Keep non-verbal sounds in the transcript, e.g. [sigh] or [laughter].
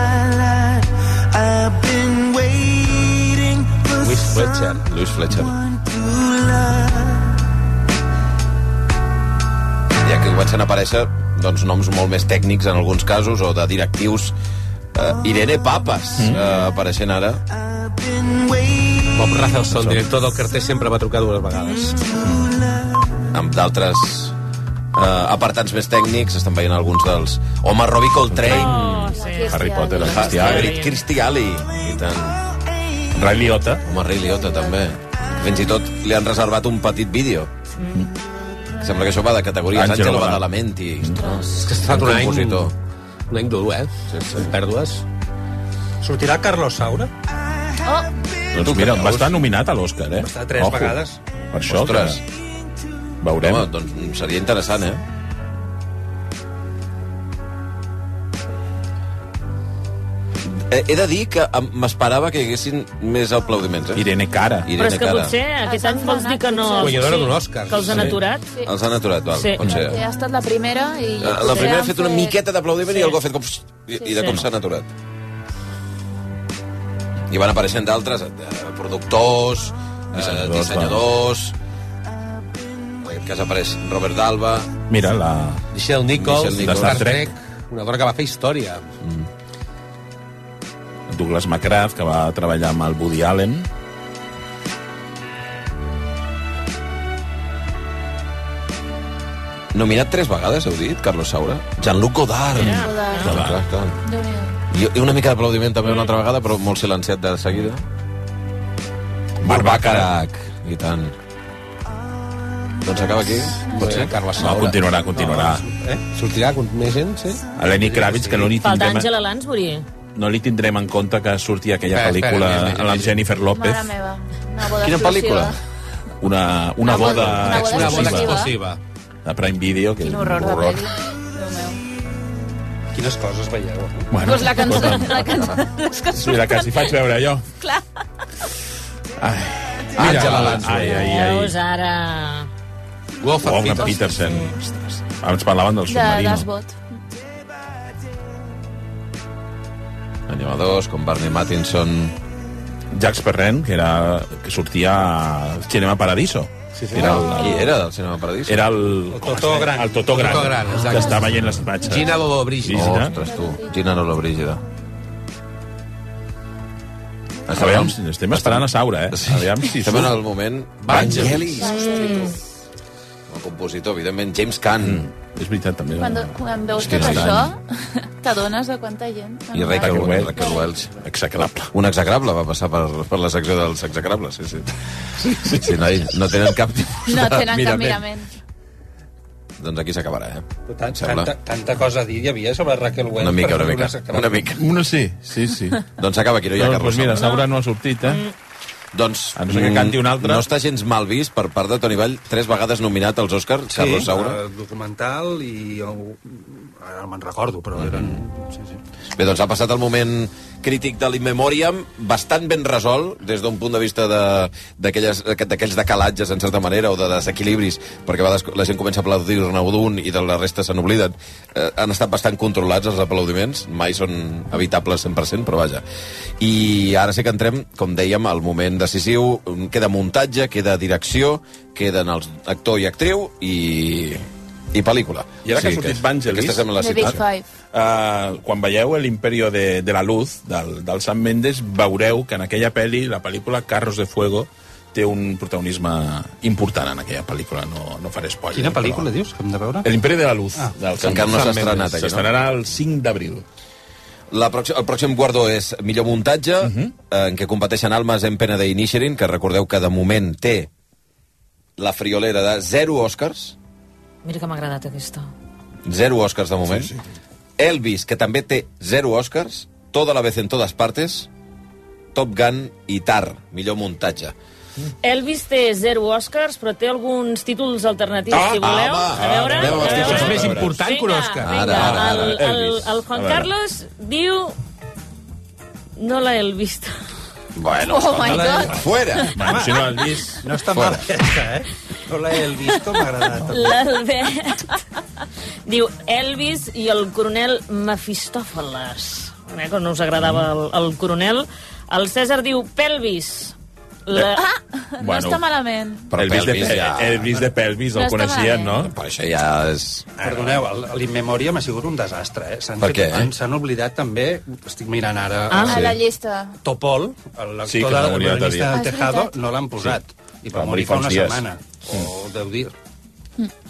Louis Fletcher. Louis Fletcher. I aquí comencen a aparèixer doncs, noms molt més tècnics, en alguns casos, o de directius. Uh, Irene Papas, mm. uh, apareixent ara. Bob Rafelson, director del carter, sempre va trucar dues vegades. amb d'altres eh, apartats més tècnics, estan veient alguns dels... Home, Robbie Coltrane, Harry Potter, el Kirstie Alley. Kirstie Alley, i tant. Ray Liotta. Home, Ray Liotta, també. Fins i tot li han reservat un petit vídeo. Sembla que això va de categoria. Angelo Àngelo Badalamenti. Badalamenti. Ostres, Mm. És que ha estat un any... compositor. Un any dur, eh? Sí, sí. Pèrdues. Eh. Sortirà Carlos Saura? Oh, Doncs mira, va estar nominat a l'Oscar, eh? estar tres vegades. Per això, Ostres. que Veurem. Home, doncs seria interessant, eh? Eh, He de dir que em- m'esperava que hi haguessin més aplaudiments, eh? Irene Cara. Però és que potser aquest any vols dir que no... Guanyadora d'un Sí, Oscar. Que els han Sí. aturat. Els han aturat, val, Sí. pot ser. Que ha estat la primera i... La, la primera ha fet una miqueta d'aplaudiment Sí. i algú ha fet com... pss, I, i de Sí. com s'han aturat. I van apareixent d'altres, eh, productors, eh, dissenyadors... En aquest cas apareix Robert Dalba... Mira, la... Michelle Nichols, Michelle de Nichols. Star Trek. Una dona que va fer història. Douglas McGrath, que va treballar amb el Woody Allen. Nominat tres vegades, heu dit, Carlos Saura? Jean-Luc Godard. Jean-Luc Godard. Clar, clar, clar. I, I una mica d'aplaudiment també una altra vegada, però molt silenciat de seguida. Barbacarac. I tant. Doncs acaba aquí, pot ser? Carles No, continuarà, continuarà. Eh? Sortirà con- més gent, sí? A Lenny Kravitz, que no li Falta tindrem, Àngela Lansbury. no li tindrem en compte que surti aquella Espera, espera, pel·lícula més, més, amb la més. Jennifer Mare López. meva. Una Eh? boda Quina exclusiva. pel·lícula? Una, una, Una boda- boda, una boda Ah, explosiva. explosiva. De Prime Video. Que Quin és horror un de pel·li. Quines coses veieu? eh? Bueno, Doncs la cançó- escolta'm. la cançó- les cançons Mira, que si faig veure jo. Clar. Ai. Àngela Lansbury. Ai, ai, ai. Veus, ara... Wolf Wolfgang Petersen. Ostres. Abans parlaven del submarino. d'esbot. Animadors com Barney Mattinson... Jacques Perrin, que, era, que sortia a Cinema Paradiso. Sí, sí. Era el, Qui era del Cinema Paradiso? era el... El Totó Gran. El Totó Gran. Totó Gran, exacte. que està veient les imatges. Gina Lollobrigida. Gina. Ostres, tu. Gina Lollobrigida. Aviam, si- estem esperant a Saura, eh? Aviam si Estem en surt. el moment... Vangelis. Vangelis. El compositor, evidentment, James Caan. És veritat, també. Quan, quan veus Hòstia, tot no. això, [laughs] t'adones de quanta gent... I Raquel, Raquel, Welch. Raquel Welch. Execrable. Un execrable va passar per, per la secció dels execrables, sí, sí. sí, sí, sí no, hi- no tenen cap tipus No de tenen cap mirament. Doncs aquí s'acabarà, eh? Tant, Sembla. tanta, tanta cosa a dir hi havia sobre Raquel Welch. Una mica, per una fer mica. sacra- Una mica. Una sí, sí, sí. Doncs acaba aquí, no hi ha Doncs, cap pues mira, rosa. Saura no ha sortit, Mm, eh? Doncs, A no ser que mm, canti un altre. No està gens mal vist per part de Toni Vall, tres vegades nominat als Oscars, sí, Carlos Saura. eh, documental i... el- Ara no me'n recordo, però eren... Sí, sí. Bé, doncs ha passat el moment crític de l'Inmemoriam, bastant ben resolt des d'un punt de vista de- d'aquelles- d'aquells decalatges, en certa manera, o de desequilibris, perquè a vegades la gent comença a aplaudir-ne o d'un i de la resta se n'obliden. Eh, han estat bastant controlats els aplaudiments, mai són evitables 100%, però vaja. I ara sí que entrem, com dèiem, al moment decisiu, queda muntatge, queda direcció, queden els actor i actriu i, i pel·lícula. I ara que ha sortit Vangelis- Aquesta sembla la The Big situació. Five. Uh, quan veieu El imperio de, de la luz del, del Sam Mendes, veureu que en aquella pel·li, la pel·lícula Carros de Fuego, té un protagonisme important en aquella pel·lícula, no, no faré spoiler. Quina pel·lícula dius que hem de veure? El imperio de la luz. Ah. del Que Sam- encara no Sam s'ha Mendes. estrenat aquí, no? S'estrenarà el 5 d'abril. La pròxim, el pròxim guardó és millor muntatge, Mhm. eh, en què competeixen Almas en Pena de Inisherin, que recordeu que de moment té la friolera de zero Oscars, Mira que m'ha agradat aquesta. zero Oscars de moment, sí, sí. Elvis, que també té zero Oscars, Toda la vez en todas partes, Top Gun i Tar, millor muntatge. Elvis té zero Oscars, però té alguns títols alternatius, Ah, si voleu. ah, va, a veure, ah, veure, a veure. és més important que un Òscar. Vinga, Ara, ara, ara, el, el, Elvis. el A Juan veure. Carlos diu... No l'he vist. [laughs] Bueno, Oh my God. fuera! Bueno, si no l'has vist... No està Fora. mal aquesta, eh? No l'he vist, m'ha agradat. L'Albert diu Elvis i el coronel Mefistòfeles. Eh, que no us agradava el, el coronel. El César diu Pelvis. Eh, La... Ah, no està malament. Però Elvis, Elvis de, ja- Elvis de Pelvis, el No està eh? coneixien, no? Per això ja és... Perdoneu, el- l'Inmemòria m'ha sigut un desastre, eh? S'han Per fet- què? han- s'han oblidat també, estic mirant ara, Ah, eh, A la llista. Topol, l'actor Sí, que de no hauria la de dir. lista Ah, del és Tejado, veritat. no l'han posat. I Va va morir morir fa fa una uns dies. Mm. setmana, Oh, o deu dies. Mm.